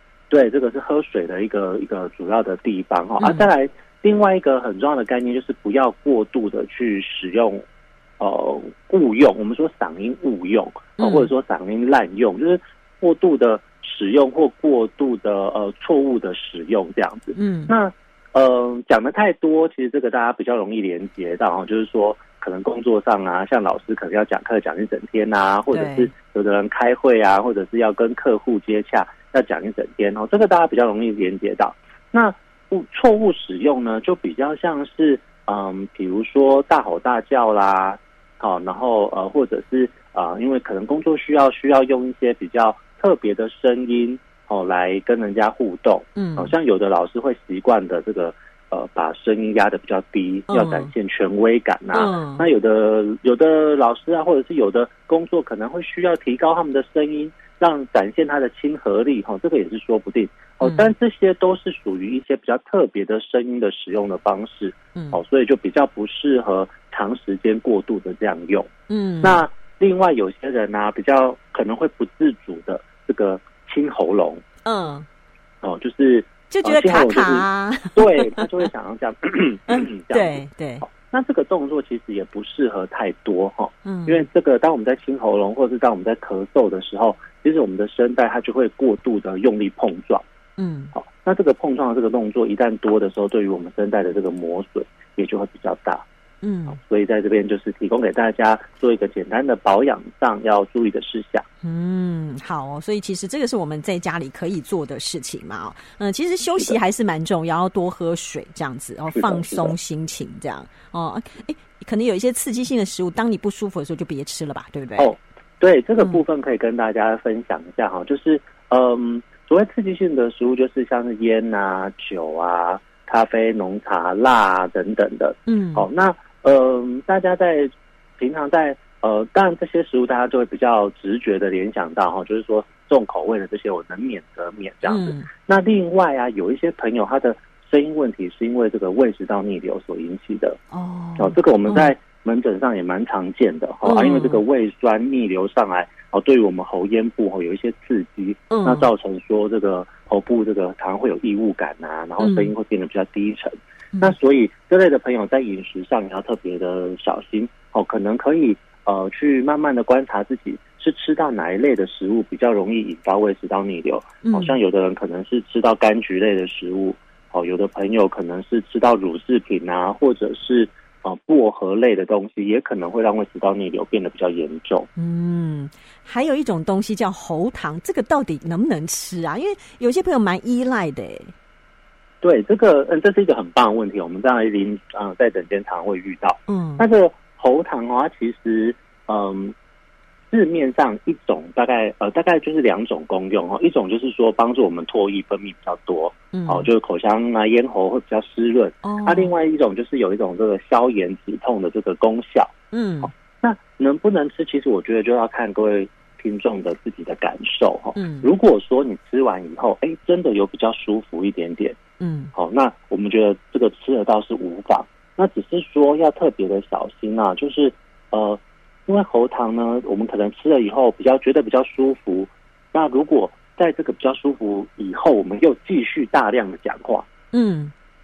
对，这个是喝水的一个一个主要的地方哈、啊，嗯再来另外一个很重要的概念就是不要过度的去使用，呃，误用。我们说嗓音误用，呃嗯或者说嗓音滥用，就是过度的使用或过度的呃错误的使用这样子。嗯那呃，讲的太多，其实这个大家比较容易连接到，就是说可能工作上啊，像老师可能要讲课讲一整天啊，或者是有的人开会啊，或者是要跟客户接洽要讲一整天哦，这个大家比较容易连接到。那误错误使用呢，就比较像是嗯，比如说大吼大叫啦，好、然后呃，或者是啊、呃因为可能工作需要需要用一些比较特别的声音哦来跟人家互动。嗯好、像有的老师会习惯的这个呃，把声音压得比较低，嗯要展现权威感啊。嗯那有的有的老师啊，或者是有的工作可能会需要提高他们的声音，让展现他的亲和力哈、哦，这个也是说不定哦嗯。但这些都是属于一些比较特别的声音的使用的方式嗯哦，所以就比较不适合长时间过度的这样用。嗯那另外有些人呢、啊比较可能会不自主的这个清喉咙嗯，哦，就是就觉得幸卡好我就是卡啊， 对他就会想要这样，嗯这样子对对，那这个动作其实也不适合太多哈，嗯，因为这个当我们在清喉咙或者是当我们在咳嗽的时候，其实我们的声带它就会过度的用力碰撞。嗯好，那这个碰撞的这个动作一旦多的时候，对于我们声带的这个磨损也就会比较大。嗯所以在这边就是提供给大家做一个简单的保养上要注意的事项。嗯，好哦，所以其实这个是我们在家里可以做的事情嘛，哦，嗯，其实休息还是蛮重要，要多喝水这样子，哦，是的放是的松心情这样，哦，哎，可能有一些刺激性的食物，当你不舒服的时候就别吃了吧，对不对？哦对这个嗯部分可以跟大家分享一下哈，就是嗯，所谓刺激性的食物，就是像是烟啊、酒啊、咖啡、浓茶、辣啊等等的。嗯，好、那嗯，大家在平常在呃，当然这些食物大家就会比较直觉的联想到哈，就是说重口味的这些我能免则免这样子。嗯那另外啊，有一些朋友他的声音问题是因为这个胃食道逆流所引起的。哦，哦，这个我们在门诊上也蛮常见的哈、啊嗯因为这个胃酸逆流上来哦，对于我们喉咽部哦有一些刺激，嗯那造成说这个喉部这个常会有异物感啊，然后声音会变得比较低沉。嗯那所以这类的朋友在饮食上也要特别的小心哦，可能可以呃去慢慢的观察自己是吃到哪一类的食物比较容易引发胃食道逆流。嗯好、像有的人可能是吃到柑橘类的食物，哦，有的朋友可能是吃到乳制品啊，或者是呃薄荷类的东西，也可能会让胃食道逆流变得比较严重。嗯，还有一种东西叫喉糖，这个到底能不能吃啊？因为有些朋友蛮依赖的、欸，对，这个嗯，这是一个很棒的问题，我们在临嗯、在诊间常会遇到。嗯那这个喉糖的话，其实嗯，市面上一种大概呃大概就是两种功用哦，一种就是说帮助我们唾液分泌比较多，嗯哦，就是口腔啊咽喉会比较湿润。哦那、另外一种就是有一种这个消炎止痛的这个功效。嗯那能不能吃，其实我觉得就要看各位听众的自己的感受哈、哦。嗯如果说你吃完以后，哎，真的有比较舒服一点点，嗯好、那我们觉得这个吃得到是无妨。那只是说要特别的小心啊，就是呃，因为喉糖呢，我们可能吃了以后比较觉得比较舒服，那如果在这个比较舒服以后，我们又继续大量的讲话，嗯